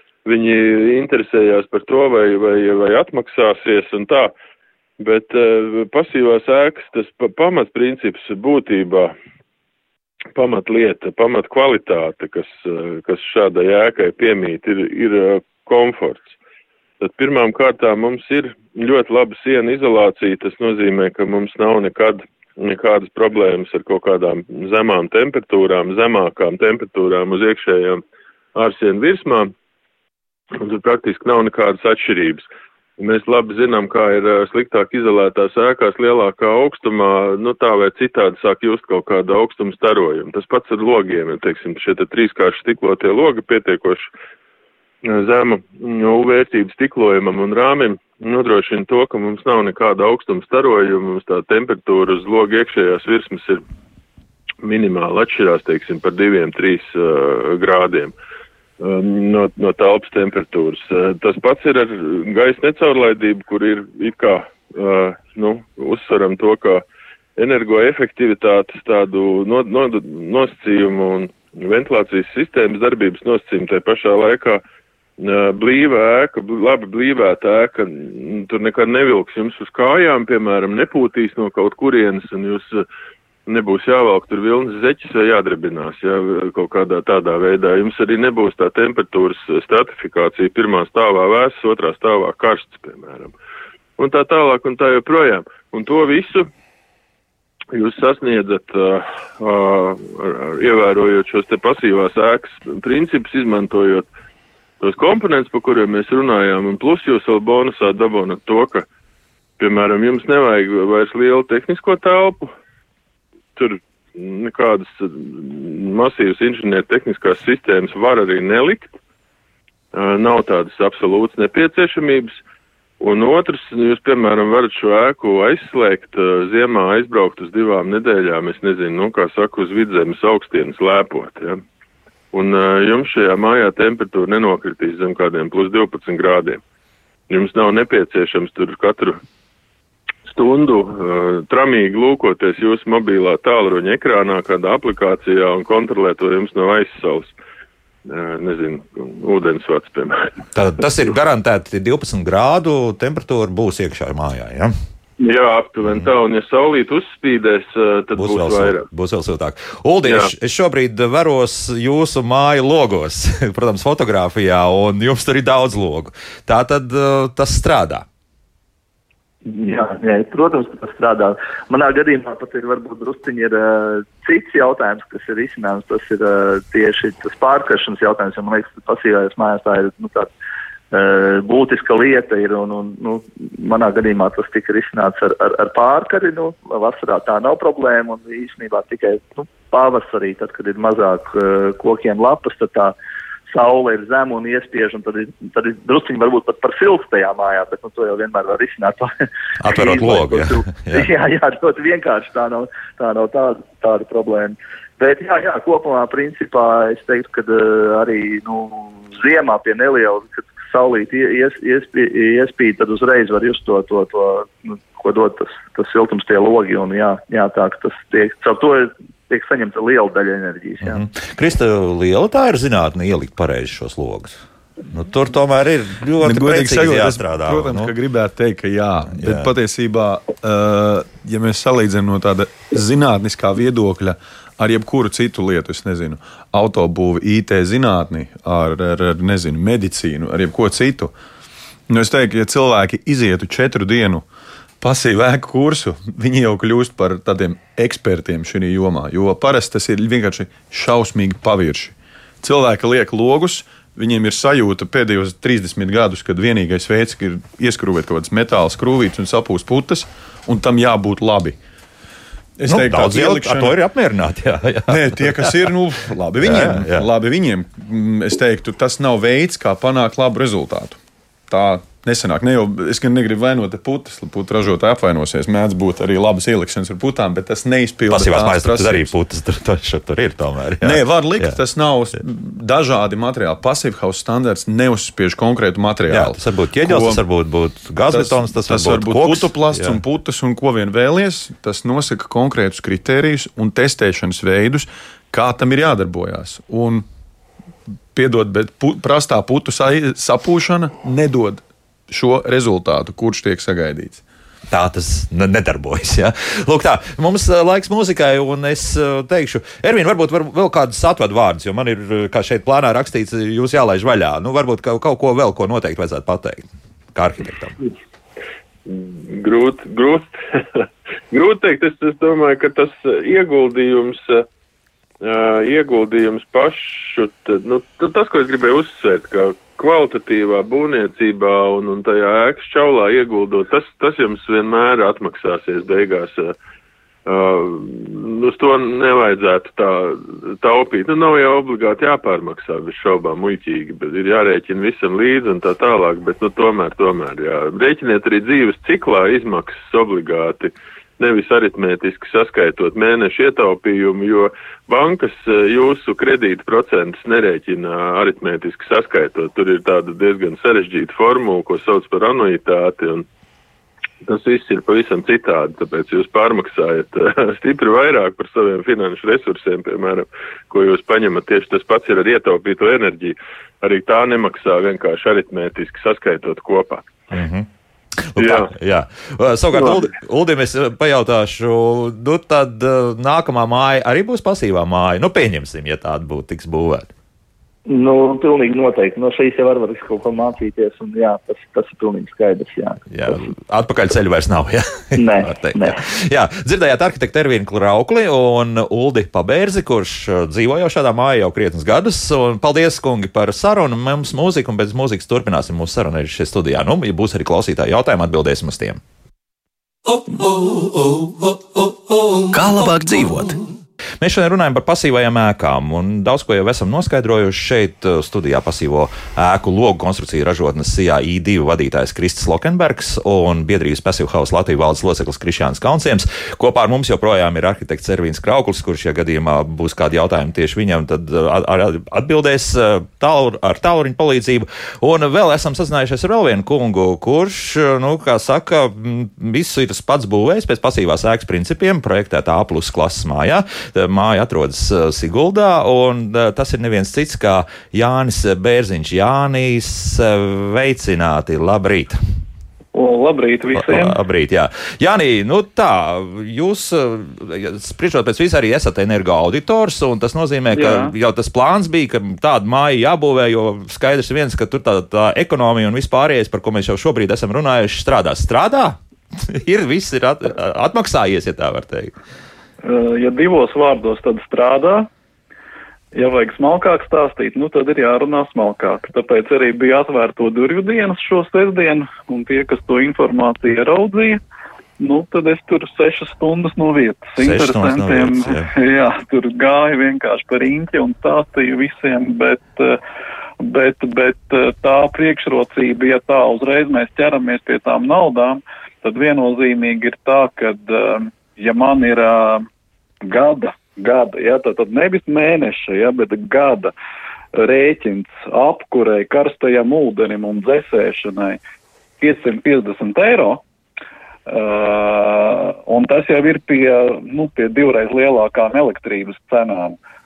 Viņi interesējās par to, vai, vai, vai atmaksāsies un tā. Bet uh, pasīvās ēkas, tas pa, pamatprincips būtībā, pamatlieta, pamatkvalitāte, kas, uh, kas šādai ēkai piemīt, ir, ir uh, komforts. Tad pirmām kārtām mums ir ļoti laba siena izolācija. Tas nozīmē, ka mums nav nekad nekādas problēmas ar kaut kādām zemām temperatūrām, zemākām temperatūrām uz iekšējām ārsienu virsmām, un tur praktiski nav nekādas atšķirības. Mēs labi zinām, kā ir sliktāk izolētās ēkās lielākā augstumā, nu tā vai citādi sāk just kaut kādu augstumu starojumu. Tas pats ar logiem, ja teiksim, šie te trīskārši stiklotie logi pietiekoši zema UV vērtību stiklojumam un rāmim nodrošina to, ka mums nav nekāda augstuma starojuma, mums tā temperatūra uz logu iekšējās virsmas ir minimāli atšķirās, teiksim, par diviem, trīs uh, grādiem uh, no, no telpas temperatūras. Uh, tas pats ir ar gaisa necaurlaidību, kur ir it kā, uh, nu, uzsveram to, ka energoefektivitātes tādu no, no, nosacījumu un ventilācijas sistēmas darbības nosacījumu tajā pašā laikā uh, blīva ēka, labi blīvēta ēka, tur nekad nevilks jums uz kājām, piemēram, nepūtīs no kaut kurienes, un jūs nebūs jāvelk tur vilnas zeķis vai jādrebinās, jā, kaut kādā tādā veidā. Jums arī nebūs tā temperatūras stratifikācija pirmā stāvā vēss, otrā stāvā karsts, piemēram. Un tā tālāk un tā joprojām. Un to visu jūs sasniedzat, uh, uh, ievērojot šos te pasīvās ēkas principus, izmantojot tos komponentus, par kuriem mēs runājām, un plus jūs vēl bonusā dabūnat to, ka, piemēram, jums nevajag vairs lielu tehnisko telpu, tur nekādas masīvas inženieru tehniskās sistēmas var arī nelikt, nav tādas absolūtas nepieciešamības. Un otrs, jūs, piemēram, varat šo ēku aizslēgt, ziemā aizbraukt uz divām nedēļām, es nezinu, nu, kā saka, uz vidzemes augstienes lēpot. Ja? Un uh, jums šajā mājā temperatūra nenokritīs zem kādiem plus 12 grādiem. Jums nav nepieciešams tur katru stundu uh, tramīgi lūkoties jūsu mobilā tālruņa ekrānā kādā aplikācijā un kontrolēt, vai jums nav aizsaules. Uh, nezinu, ūdensvats, piemēram. Tātad tas ir garantēti 12 grādu temperatūra būs iekšā mājā, ja? Jā, aptuveni tā, un ja saulīt uzspīdēs, tad būs, būs vēl vairāk. Būs vēl siltāk. Uldi, es, es šobrīd veros jūsu māju logos, protams, fotografijā, un jums tur ir daudz logu. Tā tad tas strādā. Jā, jā, protams, ka tas strādā. Manā gadījumā pat ir varbūt drusciņi ir uh, cits jautājums, kas ir izcināms. Tas ir uh, tieši tas pārkaršanas jautājums, jo man liekas, ka pasīvājās mājās tā ir nu, tāds Eh, būtiska lieta ir, un, un nu, manā gadījumā tas tika risināts ar, ar, ar pārkari. Nu, vasarā tā nav problēma, un īstenībā tikai nu, pavasarī, tad, kad ir mazāk uh, kokiem lapas, tad tā saule ir zema un iespiež, un tad, tad ir drusciņi varbūt pat par siltu tajā mājā, bet nu, to jau vienmēr var risināt. Atverot logu, jā. jā. jā, jā, ļoti vienkārši tā nav, tā nav tāda, tāda problēma. Bet jā, jā, kopumā principā es teiktu, ka uh, arī nu, ziemā pie neliela, kad saulīt ies, ies, iespīd, tad uzreiz var just to, to, to nu, ko dod tas, tas siltums tie logi, un jā, jā tā, tas tiek, caur to tiek saņemta liela daļa enerģijas. Jā. Mm -hmm. Krista, liela tā ir zinātne ielikt pareizi šos logus. Nu, tur tomēr ir ļoti godīgi jāstrādā. Protams, nu. ka gribētu teikt, ka jā, jā. bet patiesībā, uh, ja mēs salīdzinām no tāda zinātniskā viedokļa ar jebkuru citu lietu, es nezinu, autobūvi, IT zinātni, ar, ar, ar nezinu, medicīnu, ar jebko citu, nu, es teiktu, ja cilvēki izietu četru dienu pasīvu ēku kursu, viņi jau kļūst par tādiem ekspertiem šajā jomā. Jo parasti tas ir vienkārši šausmīgi pavirši. Cilvēki liek logus, viņiem ir sajūta pēdējos 30 gadus, kad vienīgais veids ir ieskrūvēt kaut kādas metāla skrūvītes un sapūst putas, un tam jābūt labi. Es nu, teiktu, ka ielikšana... ar to ir apmierināti. Jā, jā. Nē, tie, kas ir, nu, labi viņiem. jā, jā. labi viņiem. Es teiktu, tas nav veids, kā panākt labu rezultātu. Tā nesenāk. Ne jau, es gan negribu vainot putas, lai putu ražotāji apvainosies. Mēdz būt arī labas ielikšanas ar putām, bet tas neizpildās. Pasīvās mājas tas arī putas, tur, tur, tur ir tomēr. Jā. Nē, var likt, jā. tas nav dažādi materiāli. Pasīvhaus standarts neuzspiež konkrētu materiālu. Jā, tas var būt ķieģels, tas var būt gāzbetons, tas, tas var būt, būt putuplasts un putas un ko vien vēlies. Tas nosaka konkrētus kritērijus un testēšanas veidus, kā tam ir jādarbojas. Un, piedod, bet pu, prastā putu sapūšana nedod šo rezultātu, kurš tiek sagaidīts. Tā tas nedarbojas. Ja? Lūk, tā, mums uh, laiks mūzikai, un es uh, teikšu, Ervīna, varbūt var vēl kādus atvadu vārdus, jo man ir, uh, kā šeit plānā rakstīts, jūs jālaiž vaļā. Nu, varbūt kaut, kaut ko vēl, ko noteikti vajadzētu pateikt, kā arhitektam. Grūti, grūti, grūti teikt. Es, es domāju, ka tas ieguldījums, ieguldījums pašu, tad, nu, tas, ko es gribēju uzsvērt, ka kvalitatīvā būvniecībā un, un tajā ēkas čaulā ieguldot, tas, tas jums vienmēr atmaksāsies beigās. Uh, uz to nevajadzētu tā taupīt. Nu, nav jau obligāti jāpārmaksā bez šaubām muļķīgi, bet ir jārēķina visam līdzi un tā tālāk, bet nu, tomēr, tomēr, jā. Rēķiniet arī dzīves ciklā izmaksas obligāti. Uh, nevis aritmētiski saskaitot mēnešu ietaupījumu, jo bankas eh, jūsu kredīta procentus nerēķina aritmētiski saskaitot. Tur ir tāda diezgan sarežģīta formula, ko sauc par anuitāti. Tas viss ir pavisam citādi, tāpēc jūs pārmaksājat uh, stipri vairāk par saviem finanšu resursiem, piemēram, ko jūs paņemat. Tieši tas pats ir ar ietaupīto enerģiju. Arī tā nemaksā vienkārši aritmētiski saskaitot kopā. Mm -hmm. Nu, jā. Jā. Savukārt, Uldi, Uldim es pajautāšu, nu tad nākamā māja arī būs pasīvā māja. Nu, pieņemsim, ja tāda būtu tiks būvēta. Nu, pilnīgi noteikti. No šīs jau var, var kaut ko mācīties, un jā, tas, tas ir pilnīgi skaidrs. Jā. Jā, atpakaļ ceļu vairs nav. Jā, nē, teikt, nē. Jā. jā, dzirdējāt arhitektu Ervīnu Klaukli un Uldi Pabērzi, kurš uh, dzīvo jau šādā mājā jau krietnus gadus. Un paldies, kungi, par sarunu. Mums mūzika, un bez mūzikas turpināsim mūsu sarunu šajā studijā. Nu, ja būs arī klausītāji jautājumi, atbildēsim uz tiem. Kā labāk dzīvot? Mēs šodien runājam par pasīvajām ēkām, un daudz ko jau esam noskaidrojuši šeit uh, studijā pasīvo ēku logu konstrukciju ražotnes CIA I2 vadītājs Kristis Lokenbergs un biedrības Passive House Latvijas valdes loceklis Krišjāns Kaunsiems. Kopā ar mums joprojām ir arhitekts Ervīns Krauklis, kurš, ja gadījumā būs kādi jautājumi tieši viņam, tad uh, atbildēs uh, tālu, ar tālruņa palīdzību. Un vēl esam sazinājušies ar vēl vienu kungu, kurš, nu, kā saka, visu ir tas pats būvējs pēc pasīvās ēkas principiem, projektētā A plus klases mājā māja atrodas uh, Siguldā, un uh, tas ir neviens cits kā Jānis Bērziņš. Jānis, uh, veicināti, labrīt! Labrīt visiem! Labrīt, jā. Jānī, nu tā, jūs, spriežot pēc visu, arī esat energoauditors, un tas nozīmē, ka jā. jau tas plāns bija, ka tāda māja jābūvē, jo skaidrs viens, ka tur tā, tā ekonomija un vispārējais, par ko mēs jau šobrīd esam runājuši, strādā. Strādā? ir, viss ir at, atmaksājies, ja tā var teikt. Eh, ja divos vārdos tad strādā, ja vajag smalkāk stāstīt, nu tad ir jārunā smalkāk. Tāpēc arī bija atvērto durvju dienas šo sestdienu, un tie, kas to informāciju ieraudzīja, nu tad es tur sešas stundas no vietas. Interesantiem, no vietas, jā. jā, tur gāja vienkārši par īņķi un stāstīju visiem, bet uh, Bet, bet tā priekšrocība, ja tā uzreiz mēs ķeramies pie tām naudām, tad viennozīmīgi ir tā, ka, ja man ir gada, gada, ja, tad, tad nevis mēneša, ja, bet gada rēķins apkurei, karstajam ūdenim un dzēsēšanai 550 eiro, uh, un tas jau ir pie, nu, pie divreiz lielākām elektrības cenām.